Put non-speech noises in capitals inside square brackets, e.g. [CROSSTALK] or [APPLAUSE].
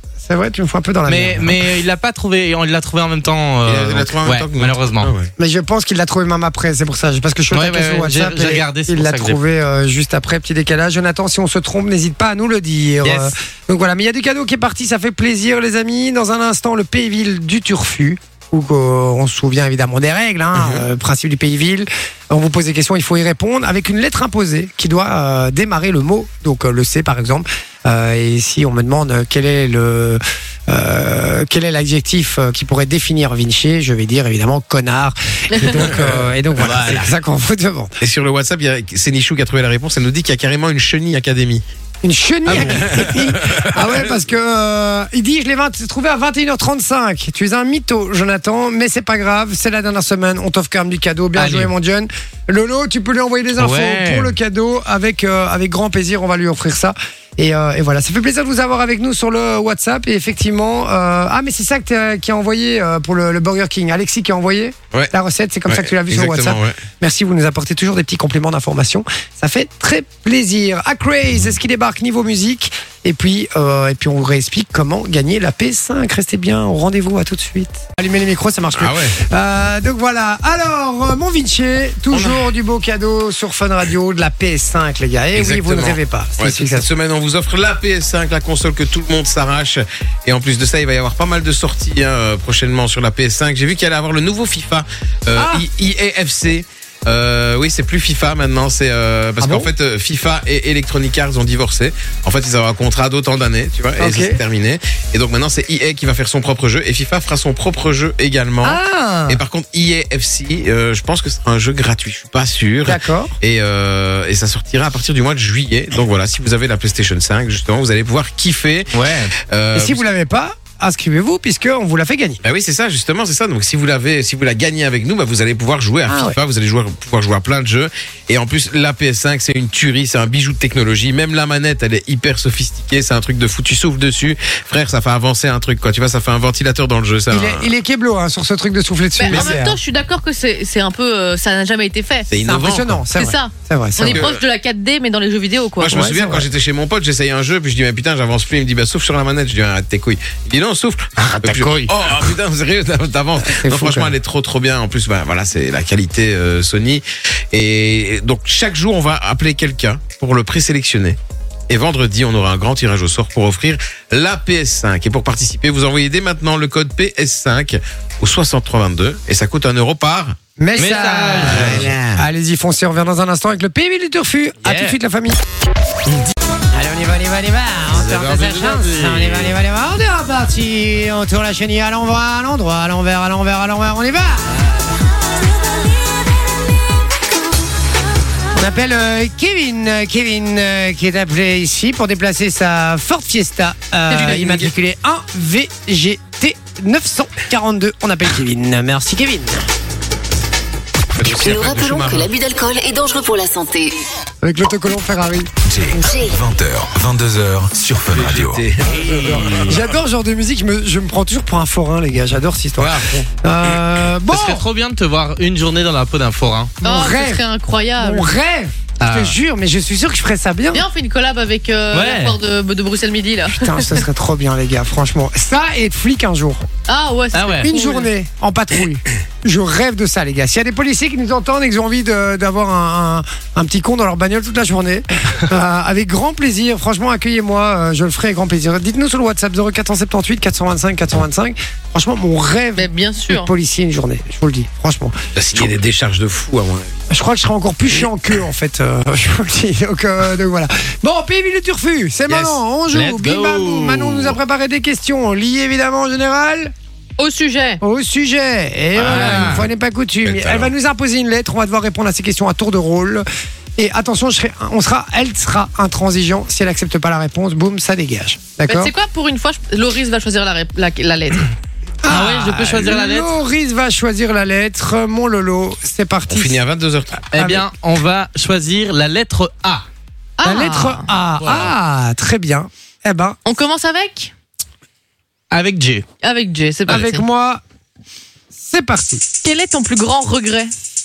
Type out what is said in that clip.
C'est vrai, tu me fous un peu dans la Mais, merde. mais il l'a pas trouvé, on l'a trouvé en même temps. Ah, Il a- euh, il a trouvé en même ouais, temps que nous. malheureusement. Ah ouais. Mais je pense qu'il l'a trouvé même après, c'est pour ça. Parce que je suis au Ouais, taquet ouais, sur ouais, WhatsApp. j'ai- j'ai et regardé, c'est il pour l'a ça que j'ai- trouvé euh, juste après, petit décalage. Jonathan, si on se trompe, n'hésite pas à nous le dire. Yes. Euh, donc voilà, mais il y a du cadeau qui est parti, ça fait plaisir, les amis. Dans un instant, le pays-ville du Turfu. Où euh, on se souvient évidemment des règles, hein, euh, principe du pays-ville. On vous pose des questions, il faut y répondre avec une lettre imposée qui doit euh, démarrer le mot, donc euh, le C par exemple. Euh, et si on me demande euh, quel est le euh, quel est l'adjectif euh, qui pourrait définir Vinci, je vais dire évidemment connard. Et donc, euh, et donc voilà, c'est ça qu'on vous demande. Et sur le WhatsApp, il y a- c'est Nichou qui a trouvé la réponse. Elle nous dit qu'il y a carrément une chenille académie. Une chenille à Cassini. Ah ouais, parce que euh, il dit je l'ai 20 trouvé à 21h35. Tu es un mytho, Jonathan, mais c'est pas grave. C'est la dernière semaine. On t'offre quand même du cadeau. Bien Allez. joué, mon John. Lolo, tu peux lui envoyer des infos Ouais. pour le cadeau avec euh, avec grand plaisir. On va lui offrir ça. Et, euh, et voilà, ça fait plaisir de vous avoir avec nous sur le WhatsApp. Et effectivement, euh, ah mais c'est ça que t'as- qui a envoyé euh, pour le, le Burger King. Alexis qui a envoyé Ouais. la recette. C'est comme ça que tu l'as vu sur Exactement, WhatsApp. ouais. Merci, vous nous apportez toujours des petits compléments d'information. Ça fait très plaisir. À Craze, est-ce qu'il débarque niveau musique et puis, euh, et puis on vous réexplique comment gagner la P5. Restez bien au rendez-vous, à tout de suite. Allumez les micros, ça marche plus. Ah ouais. Euh, donc voilà. Alors, euh, mon Vinci, toujours du beau cadeau sur Fun Radio, de la PS5, les gars. Et oui, vous ne Exactement. rêvez pas. Ouais, Si, si, ça- cette semaine, on vous offre la PS5, la console que tout le monde s'arrache. Et en plus de ça, il va y avoir pas mal de sorties hein, euh, prochainement sur la PS5. J'ai vu qu'il allait avoir le nouveau FIFA, euh, Ah I- IEFC. Euh, oui, c'est plus FIFA maintenant, c'est euh, parce Ah qu'en bon fait euh, FIFA et Electronic Arts ont divorcé. En fait, ils avaient un contrat d'autant d'années, tu vois, et Ok. ça, c'est terminé. Et donc maintenant, c'est EA qui va faire son propre jeu et FIFA fera son propre jeu également. Ah, Et par contre, EAFC, euh, je pense que c'est un jeu gratuit, je suis pas sûr. d'accord. Et, euh, et ça sortira à partir du mois de juillet. Donc voilà, si vous avez la PlayStation 5, justement, vous allez pouvoir kiffer. Ouais. Euh, Et si vous l'avez pas, inscrivez-vous, puisqu'on vous l'a fait gagner. bah oui, c'est ça, justement, c'est ça. Donc si vous l'avez, si vous la gagnez avec nous, bah, vous allez pouvoir jouer à Ah FIFA, vous allez jouer, pouvoir jouer à plein de jeux. Et en plus, la PS5, c'est une tuerie, c'est un bijou de technologie. Même la manette, elle est hyper sophistiquée, c'est un truc de fou. Tu souffles dessus, frère, ça fait avancer un truc, quoi. Tu vois, ça fait un ventilateur dans le jeu, ça. Il est, il est kéblo hein, sur ce truc de souffler dessus. Mais mais en c'est- même temps, je suis d'accord que c'est c'est un peu. euh, ça n'a jamais été fait. C'est hein. c'est innovant. impressionnant. C'est C'est vrai. ça. C'est vrai. c'est On vrai. est proche de la 4D, mais dans les jeux vidéo, quoi. Moi, je me Ouais, souviens c'est quand vrai. j'étais chez mon pote, j'essayais un jeu, puis je dis, mais putain, j'avance plus. Il me dit, bah, souffle sur la manette. Je dis, arrête tes couilles. Il dit, non, souffle. Arrête ta couille. Oh, ah, putain, sérieux, t'avances. C'est Non, fou, franchement, quand même. elle est trop, trop bien. En plus, bah, voilà, c'est la qualité euh, Sony. Et donc, chaque jour, on va appeler quelqu'un pour le présélectionner. Et vendredi, on aura un grand tirage au sort pour offrir la PS5. Et pour participer, vous envoyez dès maintenant le code PS5 au 6322. Et ça coûte un euro par. Message. Message. Allez-y, foncez, on revient dans un instant avec le PMI du Turfu. A Yeah. tout de suite, la famille. Allez, on y va, on y va, on y va. On avez tente envie sa de chance. dire. On y va, on y va, on y va. On est reparti. On tourne la chenille à l'envers, à l'endroit, à l'envers, à l'envers, à l'envers. On y va. On appelle euh, Kevin, euh, Kevin euh, qui est appelé ici pour déplacer sa Ford Fiesta euh, Salut, Kevin. immatriculée 1VGT 942. On appelle Kevin. Merci Kevin. Nous rappelons que l'abus d'alcool est dangereux pour la santé. Avec l'autocollant Ferrari. Jay, 20h, 22h sur Fun Radio. J'adore ce genre de musique, je me, je me prends toujours pour un forain, les gars. J'adore cette histoire. Voilà, Euh, bon, Ce serait trop bien de te voir une journée dans la peau d'un forain. mon Oh, ce rêve, serait incroyable. mon rêve. Je Ah. te jure, mais je suis sûr que je ferais ça bien. Viens, on fait une collab avec euh, Ouais. l'aéroport de, de Bruxelles Midi, là. Putain, ça serait trop bien, les gars. Franchement, ça et être flic un jour, Ah ouais, Ah ouais. une Cool. journée en patrouille. Je rêve de ça, les gars. S'il y a des policiers qui nous entendent et qui ont envie de- d'avoir un, un- un petit con dans leur bagnole toute la journée, [LAUGHS] euh, avec grand plaisir. Franchement, accueillez-moi. euh, je le ferai avec grand plaisir. Dites-nous sur le WhatsApp 0478 425 425. Franchement, mon rêve. Mais bien d'être sûr. policier une journée, je vous le dis, franchement. T'as signé des décharges de fou, à mon avis. Je crois que je serai encore plus chiant qu'eux, en fait. euh, [LAUGHS] je vous le dis. Donc, euh, donc voilà. Bon, pays le turfu, c'est maintenant. On joue. Let's Bim, go. bam, boum. Manon nous a préparé des questions liées évidemment en général Au sujet. au sujet. Et voilà, une fois n'est pas coutume. Quel Elle talent. va nous imposer une lettre. On va devoir répondre à ces questions à tour de rôle. Et attention, je serai- on sera, elle sera intransigeant. Si elle accepte pas la réponse, boum, ça dégage. Mais Bah, tu D'accord sais quoi, pour une fois, je- Loris va choisir la, ré- la, la lettre. Ah ouais, je peux choisir la lettre Loris va choisir la lettre. Mon Lolo, c'est On parti. finit à 22h30. Eh bien, on va choisir la lettre A. Ah, La lettre A. Ah, très bien. Eh ben, On commence avec Avec J. Avec Jay, c'est parti. avec moi, c'est parti. Quel est ton plus grand regret